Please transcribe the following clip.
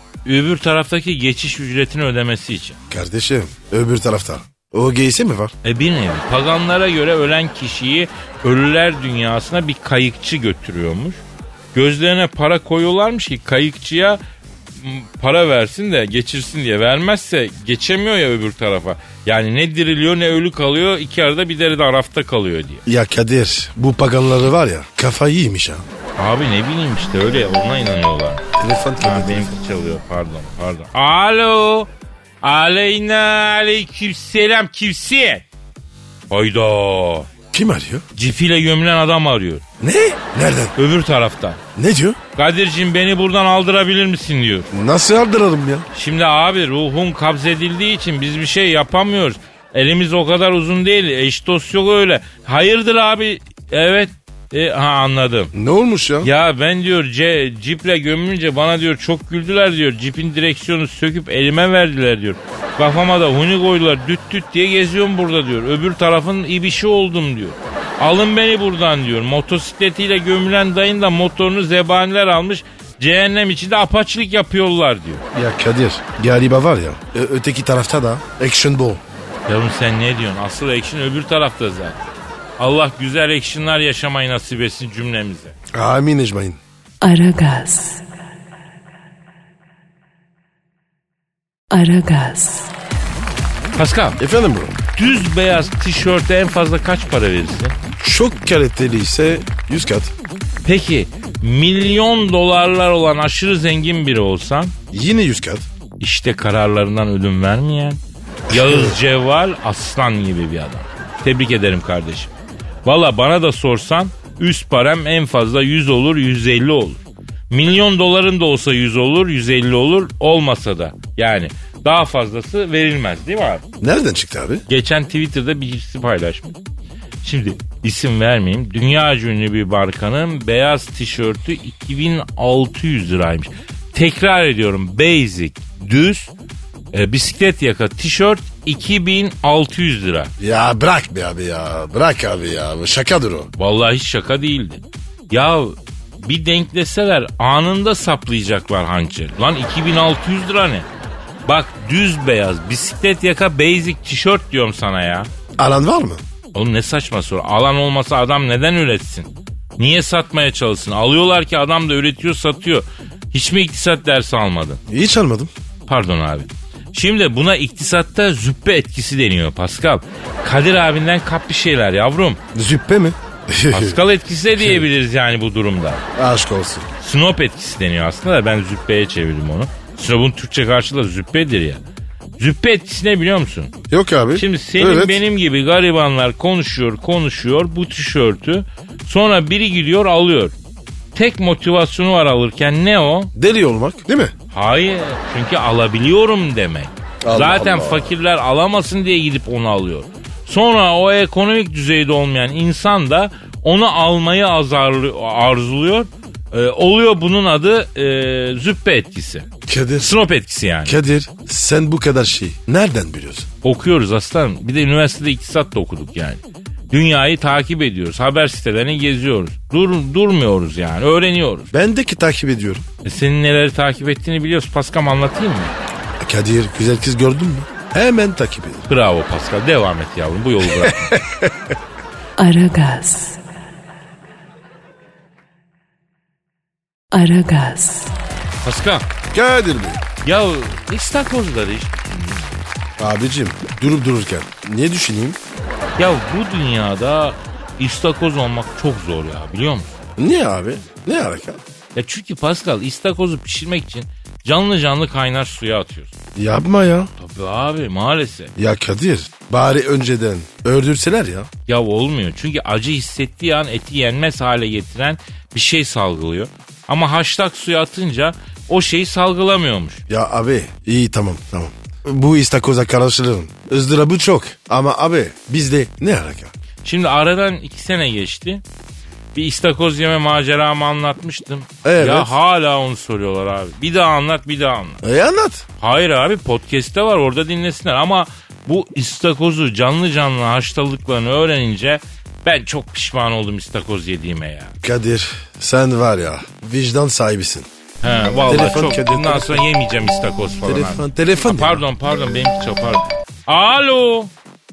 Öbür taraftaki geçiş ücretini ödemesi için. Kardeşim öbür tarafta. O geysi mi var? E bir nevi. Paganlara göre ölen kişiyi ölüler dünyasına bir kayıkçı götürüyormuş. Gözlerine para koyuyorlarmış ki kayıkçıya m, para versin de geçirsin diye. Vermezse geçemiyor ya öbür tarafa. Yani ne diriliyor ne ölü kalıyor. iki arada bir deri de arafta kalıyor diye. Ya Kadir bu paganları var ya kafayı yemiş ha. Abi ne bileyim işte öyle ona inanıyorlar. Telefon Ha, benimki çalıyor pardon pardon. Alo. Aleyna aleyküm selam kimsin? Hayda. Kim arıyor? Cifiyle gömülen adam arıyor. Ne? Nereden? Öbür tarafta. Ne diyor? Kadir'cim beni buradan aldırabilir misin diyor. Nasıl aldırırım ya? Şimdi abi ruhun kabzedildiği için biz bir şey yapamıyoruz. Elimiz o kadar uzun değil. Eş dost yok öyle. Hayırdır abi? Evet. E, ha anladım. Ne olmuş ya? Ya ben diyor ce, ciple gömülünce bana diyor çok güldüler diyor. Cipin direksiyonu söküp elime verdiler diyor. Kafama da huni koydular düt düt diye geziyorum burada diyor. Öbür tarafın ibişi oldum diyor. Alın beni buradan diyor. Motosikletiyle gömülen dayın da motorunu zebaniler almış. Cehennem içinde apaçlık yapıyorlar diyor. Ya Kadir galiba var ya ö- öteki tarafta da action ball. Yavrum sen ne diyorsun? Asıl action öbür tarafta zaten. Allah güzel actionlar yaşamayı nasip etsin cümlemize. Amin ecmain. Aragaz. Aragaz. Pascal, Efendim bro. düz beyaz tişörte en fazla kaç para verirsin? Çok kaliteli ise 100 kat. Peki milyon dolarlar olan aşırı zengin biri olsan Yine 100 kat. işte kararlarından ödün vermeyen Yağız Cevval aslan gibi bir adam. Tebrik ederim kardeşim. Valla bana da sorsan üst param en fazla 100 olur 150 olur. Milyon doların da olsa 100 olur 150 olur olmasa da yani daha fazlası verilmez değil mi abi? Nereden çıktı abi? Geçen Twitter'da birisi paylaşmış. Şimdi isim vermeyeyim. Dünya ünlü bir markanın beyaz tişörtü 2600 liraymış. Tekrar ediyorum. Basic, düz, e, bisiklet yaka tişört 2600 lira. Ya bırak be abi ya. Bırak abi ya. Bu Şakadır o. Vallahi hiç şaka değildi. Ya bir denkleseler anında saplayacaklar hançer. Lan 2600 lira ne? Bak düz beyaz bisiklet yaka basic tişört diyorum sana ya. Alan var mı? Oğlum ne saçma soru. Alan olmasa adam neden üretsin? Niye satmaya çalışsın? Alıyorlar ki adam da üretiyor satıyor. Hiç mi iktisat dersi almadın? Hiç almadım. Pardon abi. Şimdi buna iktisatta züppe etkisi deniyor Pascal. Kadir abinden kap bir şeyler yavrum. Züppe mi? Pascal etkisi de diyebiliriz yani bu durumda. Aşk olsun. Snop etkisi deniyor aslında da ben züppeye çevirdim onu. Snop'un Türkçe karşılığı züppedir ya. Züppe etkisi ne biliyor musun? Yok abi. Şimdi senin Evet. benim gibi garibanlar konuşuyor konuşuyor bu tişörtü. Sonra biri gidiyor alıyor. Tek motivasyonu var alırken ne o? Deli olmak değil mi? Hayır çünkü alabiliyorum demek. Allah Zaten Allah. fakirler alamasın diye gidip onu alıyor. Sonra o ekonomik düzeyde olmayan insan da onu almayı azarlı, arzuluyor. Ee, oluyor bunun adı e, züppe etkisi. Kadir. Snop etkisi yani. Kadir sen bu kadar şeyi nereden biliyorsun? Okuyoruz aslanım. Bir de üniversitede iktisat da okuduk yani. Dünyayı takip ediyoruz. Haber sitelerini geziyoruz. Dur, durmuyoruz yani. Öğreniyoruz. Ben de ki takip ediyorum. E senin neleri takip ettiğini biliyoruz. Paskam anlatayım mı? E, Kadir güzel kız gördün mü? Hemen takip ediyorum. Bravo Pascal. Devam et yavrum. Bu yolu bırak. Aragaz. Aragaz. Pascal. Kadir Bey. Ya istakozları işte. Abicim durup dururken ne düşüneyim? Ya bu dünyada istakoz olmak çok zor ya biliyor musun? Niye abi? Ne alaka? Ya çünkü Pascal istakozu pişirmek için canlı canlı kaynar suya atıyorsun. Yapma ya. Tabii abi maalesef. Ya Kadir bari önceden öldürseler ya. Ya olmuyor çünkü acı hissettiği an eti yenmez hale getiren bir şey salgılıyor. Ama haşlak suya atınca o şeyi salgılamıyormuş. Ya abi iyi tamam tamam. Bu istakoza karışılırım. Izdırabı çok. Ama abi bizde ne alaka? Şimdi aradan iki sene geçti. Bir istakoz yeme maceramı anlatmıştım. Evet. Ya hala onu soruyorlar abi. Bir daha anlat bir daha anlat. E anlat. Hayır abi podcast'te var orada dinlesinler ama bu istakozu canlı canlı haşladıklarını öğrenince ben çok pişman oldum istakoz yediğime ya. Kadir sen var ya vicdan sahibisin. He vallahi Telefon çok. kedi- Bundan sonra yemeyeceğim istakoz falan. abi. Telefon telefon. ya. Pardon pardon benimki çapardı. Alo.